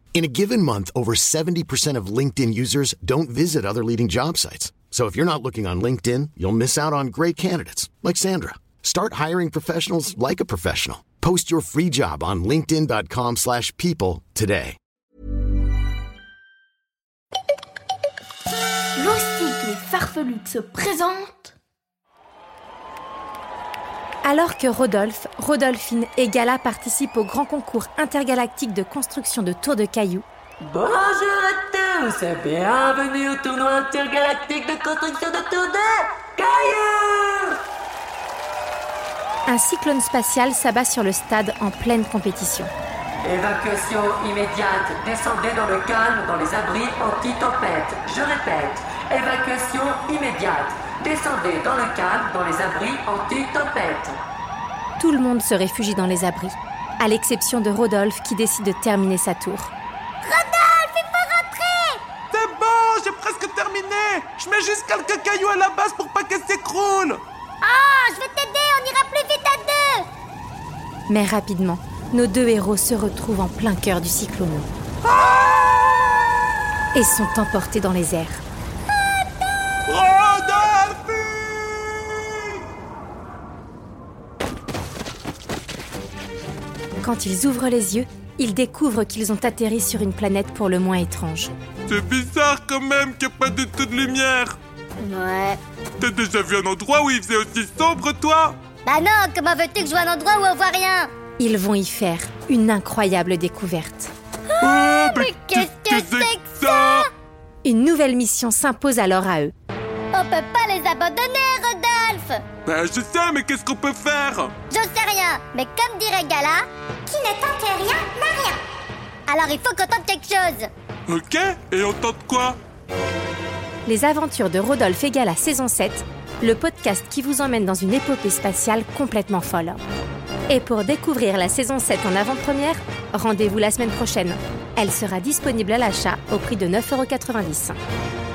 In a given month, over 70% of LinkedIn users don't visit other leading job sites. So if you're not looking on LinkedIn, you'll miss out on great candidates like Sandra. Start hiring professionals like a professional. Post your free job on linkedin.com/people slash people today. L'hostique les farfelutes se présente. Alors que Rodolphe, Rodolphine et Gala participent au grand concours intergalactique de construction de tours de cailloux, Bonjour à tous et bienvenue au tournoi intergalactique de construction de tour de cailloux un cyclone spatial s'abat sur le stade en pleine compétition. Évacuation immédiate, descendez dans le calme dans les abris anti-tempête. Je répète, évacuation immédiate, descendez dans le calme dans les abris anti-tempête. Tout le monde se réfugie dans les abris, à l'exception de Rodolphe qui décide de terminer sa tour. C'est bon, j'ai presque terminé Je mets juste quelques cailloux à la base pour pas qu'elle s'écroule Mais rapidement, nos deux héros se retrouvent en plein cœur du cyclone et sont emportés dans les airs. Rodolphe Quand ils ouvrent les yeux, ils découvrent qu'ils ont atterri sur une planète pour le moins étrange. C'est bizarre quand même qu'il n'y a pas du tout de lumière Ouais. T'as déjà vu un endroit où il faisait aussi sombre, toi Bah non, comment veux-tu que je vois un endroit où on voit rien Ils vont y faire une incroyable découverte. Oh, mais qu'est-ce que c'est que ça Une nouvelle mission s'impose alors à eux. On peut pas les abandonner, Rodolphe Ben, je sais, mais qu'est-ce qu'on peut faire J'en sais rien, mais comme dirait Gala, qui ne tente rien n'a rien. Alors il faut qu'on tente quelque chose. Ok, et on tente quoi Les aventures de Rodolphe et Gala saison 7, le podcast qui vous emmène dans une épopée spatiale complètement folle. Et pour découvrir la saison 7 en avant-première, rendez-vous la semaine prochaine. Elle sera disponible à l'achat au prix de 9,90€.